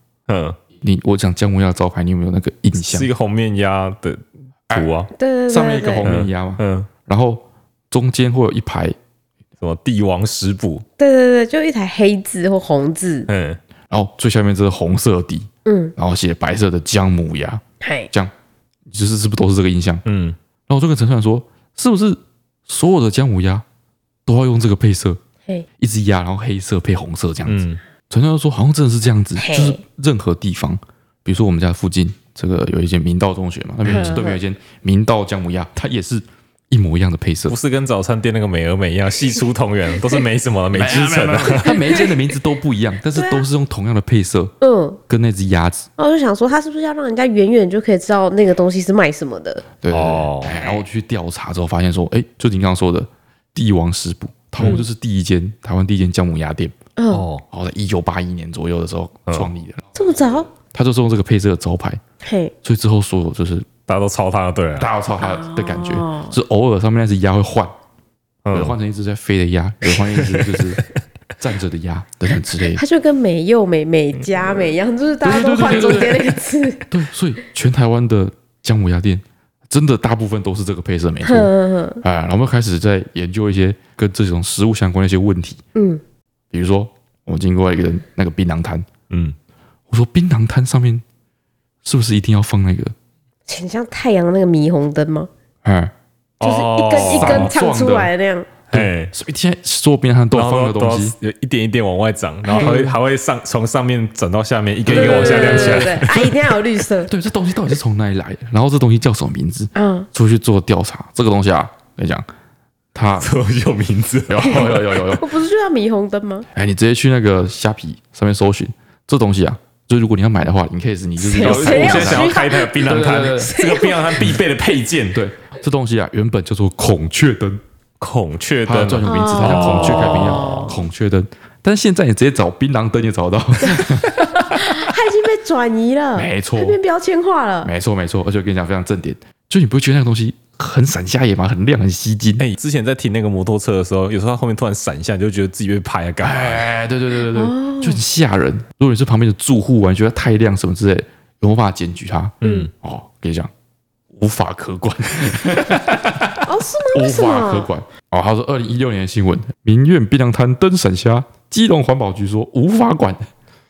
嗯，你我讲姜母鸭的招牌，你有没有那个印象是一？个红面鸭的图啊，对对对对，上面一个红对面鸭嘛，嗯，然后中间会有一排，什么帝王食补，对对对，就一台黑字或红字，嗯，然后最下面这是红色的底，嗯，然后写白色的姜母鸭，嘿，这样，就是是不是都是这个印象？”嗯，然后我就跟陈川说，是不是所有的姜母鸭都要用这个配色？嘿，一只鸭，然后黑色配红色这样子。嗯，陈川说，好像真的是这样子，嘿就是任何地方，比如说我们家附近这个有一间明道中学嘛，那边嗯嗯对面有一间明道姜母鸭，它也是一模一样的配 色不。是跟早餐店那个美而美一样，系出同源，都是没什么美之城没有啊，没有它每一间的名字都不一 样，但是对啊都是用同样的配色嗯，跟那只鸭子。然后我就想说，他是不是要让人家远远就可以知道那个东西是卖什么的？对对对哦哎然后我去调查之后发现说，哎，就你刚刚说的帝王食补，他们就是第一间、台湾第一间姜母鸭店。嗯，哦，然后在一九八一年左右的时候创立的，这么早？他就是用这个配色的招牌，嘿，所以之后所有就是大家都抄他，对了，大家抄他的感觉，哦是偶尔上面那只鸭会换，有的嗯，换成一只在飞的 鸭，有的换一只就是站着的鸭等等之 类的。它就跟美柚、美美加美一样，就是大家都换中间那个字。对，所以全台湾的姜母鸭店真的大部分都是这个配色，没错。嗯嗯哎，然后我们开始在研究一些跟这种食物相关的一些问题，嗯，比如说我们经过一个人那个槟榔摊，嗯，我说槟榔摊上面是不是一定要放那个？很像太阳那个霓虹灯吗？哎，就是一根一根唱出来的那样。哎，所以现在桌边哦上都然有放后的都东西，都要一点一点往外长，然后还会还会上从上面转到下面，一根一根往下对亮起对来。对，啊，一定要有绿色。对，这东西到底是从哪里来的？然后这东西叫什么名字？嗯，出去做调查，这个东西啊，跟你讲，它，都有名字有有有有有，我不是就要霓虹灯吗？哎，你直接去那个虾皮上面搜寻这东西啊，就如果你要买的话，你可以是你就是谁要我谁现要在想要开一台槟榔摊对对对，这个槟榔摊必备的配件，对这东西啊，原本叫做孔雀灯，孔雀它的灯专有啊，名字，它叫孔雀开屏一哦样，孔雀灯。但是现在你直接找槟榔灯也找得到，它已经被转移了，没错它变标签化了。没错没错，而且我跟你讲非常正点，就你不会觉得那个东西很闪瞎眼吗？很亮很吸睛。哎，之前在停那个摩托车的时候，有时候它后面突然闪一下，你就觉得自己被拍啊，干嘛？哎，对对对对对，哦就很吓人。如果你是旁边的住户啊，你觉得太亮什么之类的，有没有办法检举他？嗯，哦，跟你讲，无法可管，哦，是吗？无为什法可么？管。哦，他说二零一六年的新闻，民怨槟榔摊灯闪瞎，基隆环保局说无法管。